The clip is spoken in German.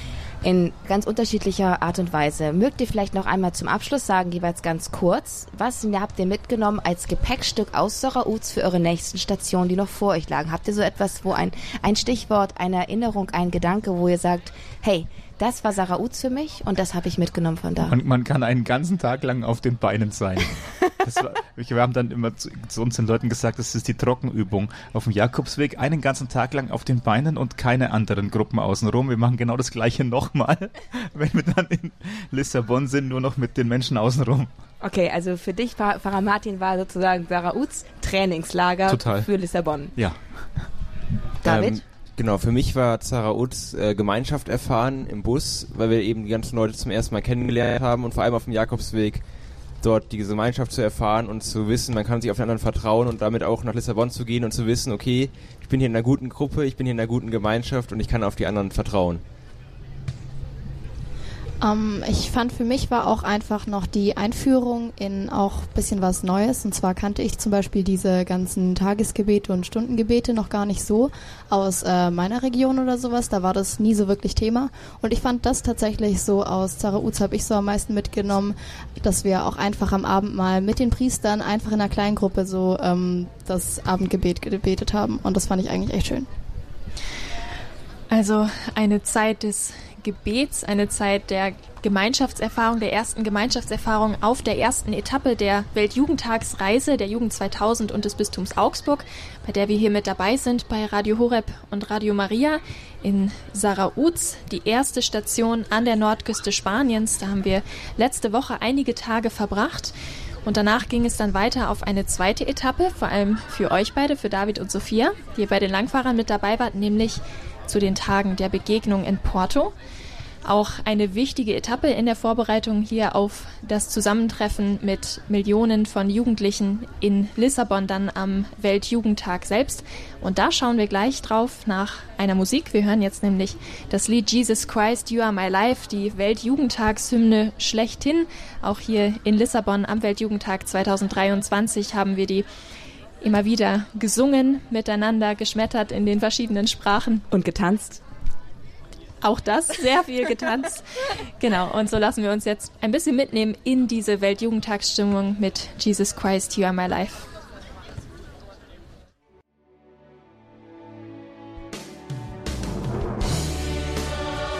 In ganz unterschiedlicher Art und Weise. Mögt ihr vielleicht noch einmal zum Abschluss sagen, jeweils ganz kurz, was habt ihr mitgenommen als Gepäckstück aus Sarauz für eure nächsten Stationen, die noch vor euch lagen? Habt ihr so etwas, wo ein, ein Stichwort, eine Erinnerung, ein Gedanke, wo ihr sagt, hey, das war Sarauz für mich und das habe ich mitgenommen von da? Und man kann einen ganzen Tag lang auf den Beinen sein. War, wir haben dann immer zu, zu unseren Leuten gesagt, das ist die Trockenübung. Auf dem Jakobsweg einen ganzen Tag lang auf den Beinen und keine anderen Gruppen außenrum. Wir machen genau das gleiche nochmal, wenn wir dann in Lissabon sind, nur noch mit den Menschen außenrum. Okay, also für dich, Pfarrer Martin, war sozusagen Sarauts Trainingslager Total. für Lissabon. Ja. David? Ähm, Genau, für mich war Zarauz äh, Gemeinschaft erfahren im Bus, weil wir eben die ganzen Leute zum ersten Mal kennengelernt haben und vor allem auf dem Jakobsweg dort diese Gemeinschaft zu erfahren und zu wissen, man kann sich auf den anderen vertrauen und damit auch nach Lissabon zu gehen und zu wissen, okay, ich bin hier in einer guten Gruppe, ich bin hier in einer guten Gemeinschaft und ich kann auf die anderen vertrauen. Ähm, ich fand für mich war auch einfach noch die Einführung in auch bisschen was Neues. Und zwar kannte ich zum Beispiel diese ganzen Tagesgebete und Stundengebete noch gar nicht so aus äh, meiner Region oder sowas. Da war das nie so wirklich Thema. Und ich fand das tatsächlich so aus Zarauz habe ich so am meisten mitgenommen, dass wir auch einfach am Abend mal mit den Priestern einfach in einer kleinen Gruppe so ähm, das Abendgebet gebetet haben. Und das fand ich eigentlich echt schön. Also eine Zeit des Gebets, eine Zeit der Gemeinschaftserfahrung, der ersten Gemeinschaftserfahrung auf der ersten Etappe der Weltjugendtagsreise der Jugend 2000 und des Bistums Augsburg, bei der wir hier mit dabei sind bei Radio Horeb und Radio Maria in Sarauz, die erste Station an der Nordküste Spaniens. Da haben wir letzte Woche einige Tage verbracht. Und danach ging es dann weiter auf eine zweite Etappe, vor allem für euch beide, für David und Sophia, die bei den Langfahrern mit dabei wart, nämlich zu den Tagen der Begegnung in Porto. Auch eine wichtige Etappe in der Vorbereitung hier auf das Zusammentreffen mit Millionen von Jugendlichen in Lissabon dann am Weltjugendtag selbst. Und da schauen wir gleich drauf nach einer Musik. Wir hören jetzt nämlich das Lied Jesus Christ, You Are My Life, die Weltjugendtagshymne schlechthin. Auch hier in Lissabon am Weltjugendtag 2023 haben wir die immer wieder gesungen, miteinander geschmettert in den verschiedenen Sprachen. Und getanzt. Auch das, sehr viel getanzt. genau, und so lassen wir uns jetzt ein bisschen mitnehmen in diese Weltjugendtagsstimmung mit Jesus Christ, You Are My Life.